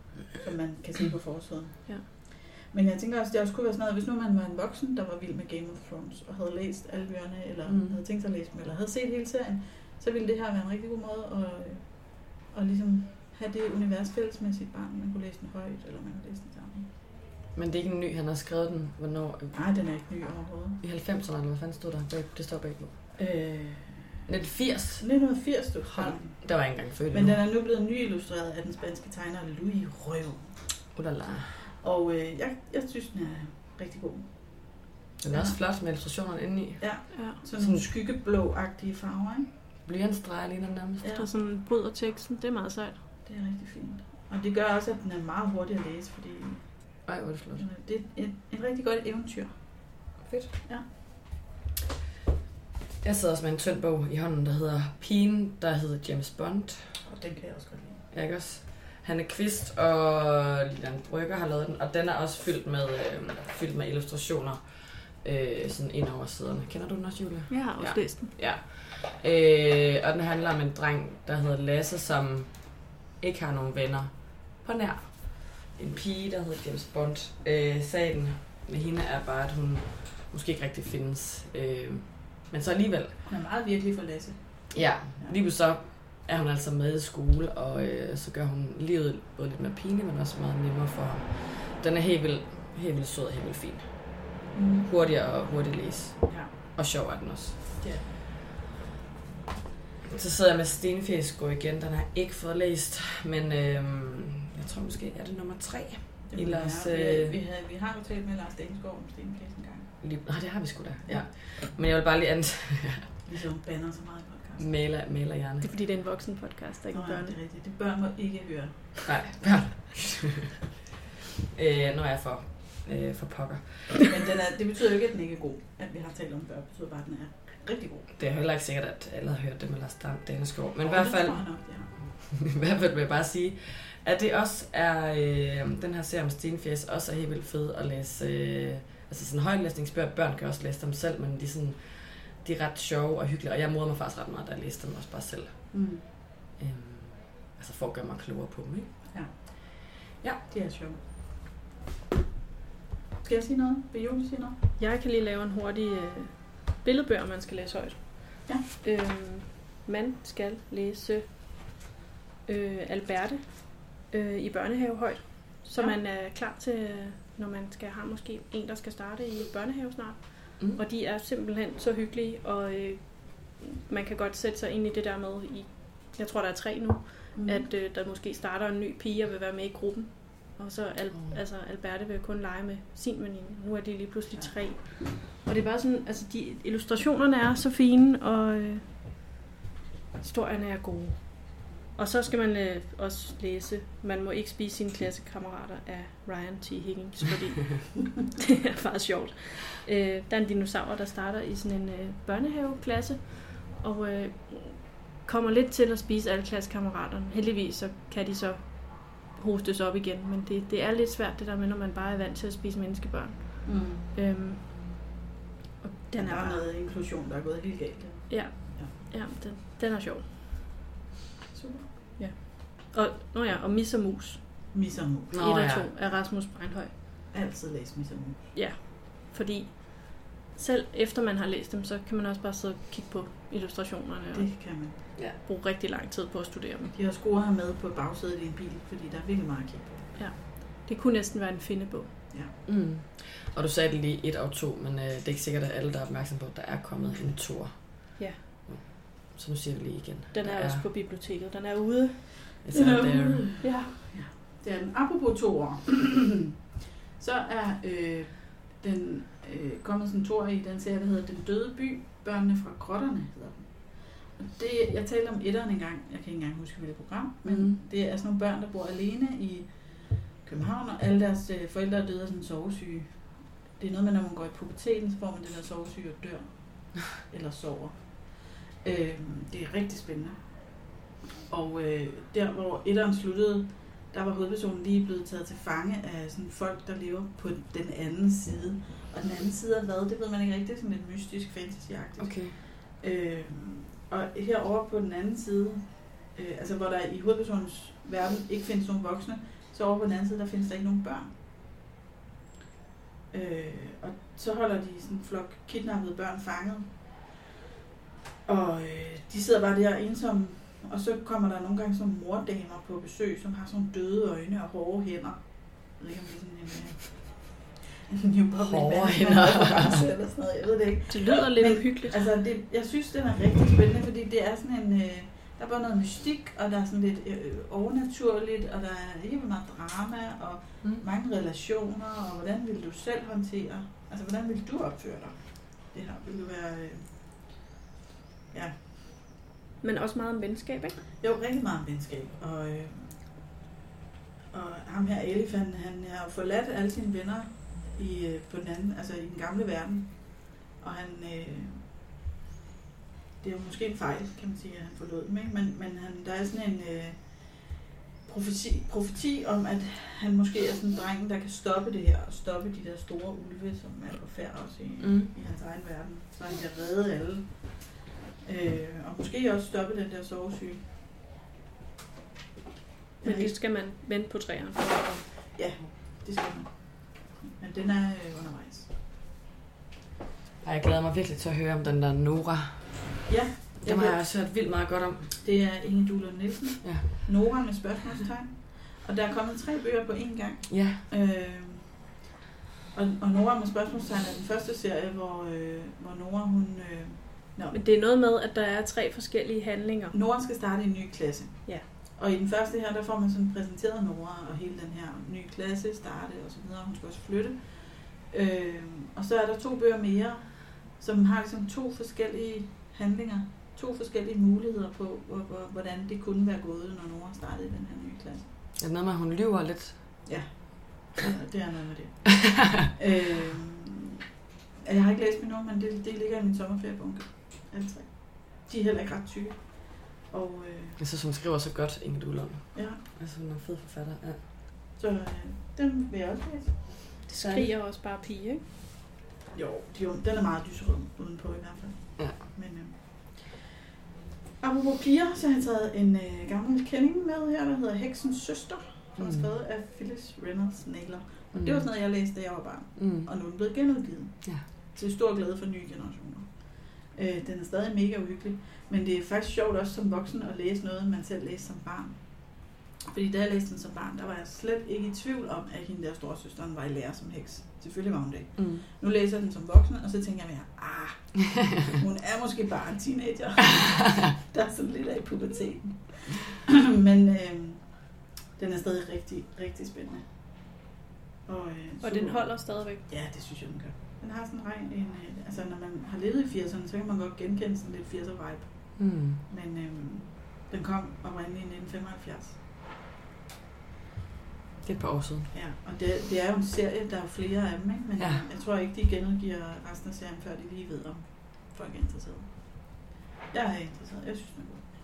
som man kan se på forsiden. Ja. Men jeg tænker også, det også kunne være sådan noget, hvis nu man var en voksen, der var vild med Game of Thrones, og havde læst alle bøgerne, eller Mm. mm. havde tænkt sig at læse dem, eller havde set hele serien, så ville det her være en rigtig god måde at, at ligesom have det univers fælles med sit barn. Man kunne læse den højt, eller man kunne læse den sammen. Men det er ikke en ny, han har skrevet den, hvornår... Nej, den er ikke ny overhovedet. I 90'erne, eller hvad fanden stod der? Bag, det står bagpå. Øh, 1980. 1980, du Hold Der var jeg ikke engang født Men den er nu blevet nyillustreret af den spanske tegner Louis Røv. Udala. Og øh, jeg, jeg synes, den er rigtig god. Den er også flot med illustrationerne indeni. Ja. Sådan nogle skyggeblå-agtige farver, ikke? Blyantstreger ligner den nærmest. Ja, Der sådan bryder teksten. Det er meget sejt. det er rigtig fint. Og det gør også, at den er meget hurtig at læse, fordi Ej, hvor er det flot. den er- det er et, et rigtig godt eventyr. Fedt. Ja. Jeg sidder også med en tynd bog i hånden, der hedder Pigen, der hedder James Bond. Og den kan jeg også godt lide. Ja, ikke også? Han er kvist, og Lilian Brygger har lavet den, og den er også fyldt med, øh, fyldt med illustrationer øh, sådan ind over siderne. Kender du den også, Julia? Jeg har også Ja. ja. læst den. Ja. Øh, og den handler om en dreng, der hedder Lasse, som ikke har nogen venner på nær. En pige, der hedder James Bond. Øh, sagen med hende er bare, at hun måske ikke rigtig findes. Øh, men så alligevel. Den er meget virkelig for Lasse. Ja, lige pludselig så er hun altså med i skole, og øh, så gør hun livet både lidt mere pinligt, men også meget nemmere for ham. Den er helt vildt, helt vildt sød og helt vildt fin. Mm. Hurtig og hurtig læse. Ja. Og sjov er den også. Det er Så sidder jeg med Stenfisk igen. Den har jeg ikke fået læst, men øhm, jeg tror måske, er det nummer tre. Det Ellers, må være. øh, vi, vi, havde, vi har jo talt med Lars Dengskov om Stenflæs en gang. Lige, nej, det har vi sgu da. Ja. Men jeg vil bare lige andet Ligesom banner så meget i podcasten. maler, maler hjerne. Det er fordi, det er en voksen podcast, der ikke Nå, er ja, børne. det er rigtigt. Det børn må ikke høre. Nej, børn. øh, når jeg er for, øh, for pokker. Men den er, det betyder jo ikke, at den ikke er god, at vi har talt om før. Det betyder bare, at den er rigtig god. Det er heller ikke sikkert, at alle har hørt det med Lars Dan- Daneskov. Men i Og hvert det fald, tror jeg nok, det har. i hvert fald vil jeg bare sige, at det også er, øh, den her serie om Stenfjæs, også er helt vildt fed at læse, øh, altså sådan højlæsningsbøger, børn kan også læse dem selv, men de er, sådan, de er ret sjove og hyggelige, og jeg modede mig faktisk ret meget, da jeg læste dem også bare selv. Mm. Øh, altså for at gøre mig klogere på dem, ikke? Det er sjovt. Skal jeg sige noget? Vil Julie sige noget? Jeg kan lige lave en hurtig øh, billedbøger, man skal læse højt. Ja. Øhm, man skal læse øh, Alberte øh, i børnehave højt, så Ja. ja. man er klar til, øh, når man skal have måske en, der skal starte i børnehave snart. Mm. Og de er simpelthen så hyggelige, og øh, man kan godt sætte sig ind i det der med, i, jeg tror der er tre nu, Mm. at øh, der måske starter en ny pige og vil være med i gruppen. Og så Al- Åh. altså, Alberte vil kun lege med sin veninde. Nu er de lige pludselig Ja. tre. Og det er bare sådan, altså de, illustrationerne er så fine, og øh, historierne er gode. Og så skal man øh, også læse, man må ikke spise sine klassekammerater af Ryan T. Higgins, fordi det er faktisk sjovt. Øh, der er en dinosaur, der starter i sådan en øh, børnehaveklasse, og øh, kommer lidt til at spise alle klassekammeraterne. Heldigvis så kan de så hostes op igen, men det, det er lidt svært det der med, når man bare er vant til at spise menneskebørn. Mm. Øhm, og den er der er bare, noget inklusion, der er gået helt galt. ja. ja, den, den er sjov. Super. Og, nå ja, og Miss og Mus, Miss og Mo. 1 og 2 af Rasmus Breinhøj. Altid læs Miss og Mo. Fordi selv efter man har læst dem, så kan man også bare sidde og kigge på illustrationerne og Det kan man. bruge rigtig lang tid på at studere dem. De har også gode at have med på bagsædet i en bil, fordi der er virkelig meget at kigge på. Det kunne næsten være en findebog. Mm. Og du sagde det lige et og to, men øh, det er ikke sikkert, at alle der er opmærksom på, at der er kommet en tor. Ja. Så nu siger vi lige igen. Den er ja. også på biblioteket. Den er ude. It's out there. Ja. Den, apropos to år, så er øh, den øh, kommet sådan to år i den serie, der hedder Den døde by, børnene fra grotterne hedder den. Og det, jeg talte om etteren engang, jeg kan ikke engang huske hvilket program, men Mhm. det er sådan nogle børn, der bor alene i København, og alle deres øh, forældre er døde af sådan sovesyge. Det er noget med, når man går i puberteten, så får man den der sovesyge og dør. Eller sover. Øh, det er rigtig spændende. Og øh, der, hvor etteren sluttede, der var hovedpersonen lige blevet taget til fange af sådan folk, der lever på den anden side. Og den anden side af hvad, det ved man ikke rigtigt. Det er sådan lidt mystisk, fantasyagtigt. Okay. Øh, og herover på den anden side, øh, altså hvor der i hovedpersonens verden ikke findes nogen voksne, så over på den anden side, der findes der ikke nogen børn. Øh, og så holder de sådan en flok kidnappede børn fanget. Og øh, de sidder bare der ensomme, og så kommer der nogle gange sådan nogle mordamer på besøg, som har sådan nogle døde øjne og hårde hænder. Jeg ved ikke, om det er sådan en... Øh, en New Public Hårde Management hænder. reference eller sådan noget, jeg ved det ikke. Det lyder lidt Men- uhyggeligt. Altså, det, jeg synes, den er rigtig spændende, fordi det er sådan en... Øh, der er både noget mystik, og der er sådan lidt øh, overnaturligt, og der er helt vildt meget drama, og Mm. mange relationer, og hvordan vil du selv håndtere? Altså, hvordan vil du opføre dig? Det her vil du være... Øh, Men også meget om venskab, ikke? jo, rigtig meget om venskab, og... Øh, og ham her, Elif, han, han har jo forladt alle sine venner i, øh, på den anden, altså i den gamle verden. Og han, øh, det er jo måske en fejl, kan man sige, at han forlod dem, ikke? Men, men han, der er sådan en øh, profeti, profeti om, at han måske er sådan en dreng, der kan stoppe det her, og stoppe de der store ulve, som er på færd også i, Mm. i hans egen verden, så han kan redde alle. Øh, og måske også stoppe den der sovesyge. Men Men det skal man vente på træerne for. at- det skal man. Men den er øh, undervejs. Ej, jeg glæder mig virkelig til at høre om den der Nora. Ja, ved- Dem har jeg også hørt vildt meget godt om. det er Inge Duler Nielsen. Ja. Nora med spørgsmålstegn. Og der er kommet tre bøger på én gang. Ja. Øh, og, og Nora med spørgsmålstegn er den første serie, hvor, øh, hvor Nora, hun... Øh, Men det er noget med, at der er tre forskellige handlinger. Nora skal starte i en ny klasse. Ja. Og i den første her, der får man sådan præsenteret Nora og hele den her nye klasse, starte og så videre. Hun skal også flytte. Øh, og så er der to bøger mere, som har ligesom to forskellige handlinger, to forskellige muligheder på, hvor, hvor, hvordan det kunne være gået, når Nora startede i den her nye klasse. Er det noget med, at hun lyver lidt? Ja, det er noget med det. øh, jeg har ikke læst dem endnu, men det, det ligger i min sommerferiebunke. Alle tre. De er heller ikke ret tykke. Og øh, Jeg synes, hun skriver så godt, Inge Dullund. ja, Altså, hun er en fed forfatter. Ja. Så øh, den vil jeg også læse. Det skriger også bare pige, ikke? Jo, de, er jo- den er meget lyserød udenpå i hvert fald. Ja. Men, øh. Apropos piger, så har jeg taget en øh, gammel kending med her, der hedder Heksens Søster, som er Mm. skrevet af Phyllis Reynolds Naylor. Mm. Det var sådan noget, jeg læste, da jeg var barn, Mm. og nu er den blevet genudgivet. Ja. Til stor glæde for nye generationer. Øh, den er stadig mega uhyggelig, men det er faktisk sjovt også som voksen at læse noget, man selv læste som barn. Fordi da jeg læste den som barn, der var jeg slet ikke i tvivl om, at hende der storesøsteren var i lære som heks. Selvfølgelig var hun det. Mm. Nu læser jeg den som voksen, og så tænker jeg mere, ah, hun er måske bare en teenager. Der er sådan lidt af i puberteten. Men øh, den er stadig rigtig, rigtig spændende. Og, øh, Og super- den holder stadigvæk. Ja, det synes jeg, den gør. Den har sådan en regn, en, øh, altså når man har levet i 80'erne, så kan man godt genkende sådan lidt 80'er vibe. Mm. Men øh, den kom oprindeligt i 1975. Det er et par år siden. Ja, og det, det er jo en serie, der er jo flere af dem, ikke? men Ja. ja. jeg tror ikke, de genudgiver resten af serien, før de lige ved, om folk er interesseret. Jeg er interesseret, jeg synes, den er god.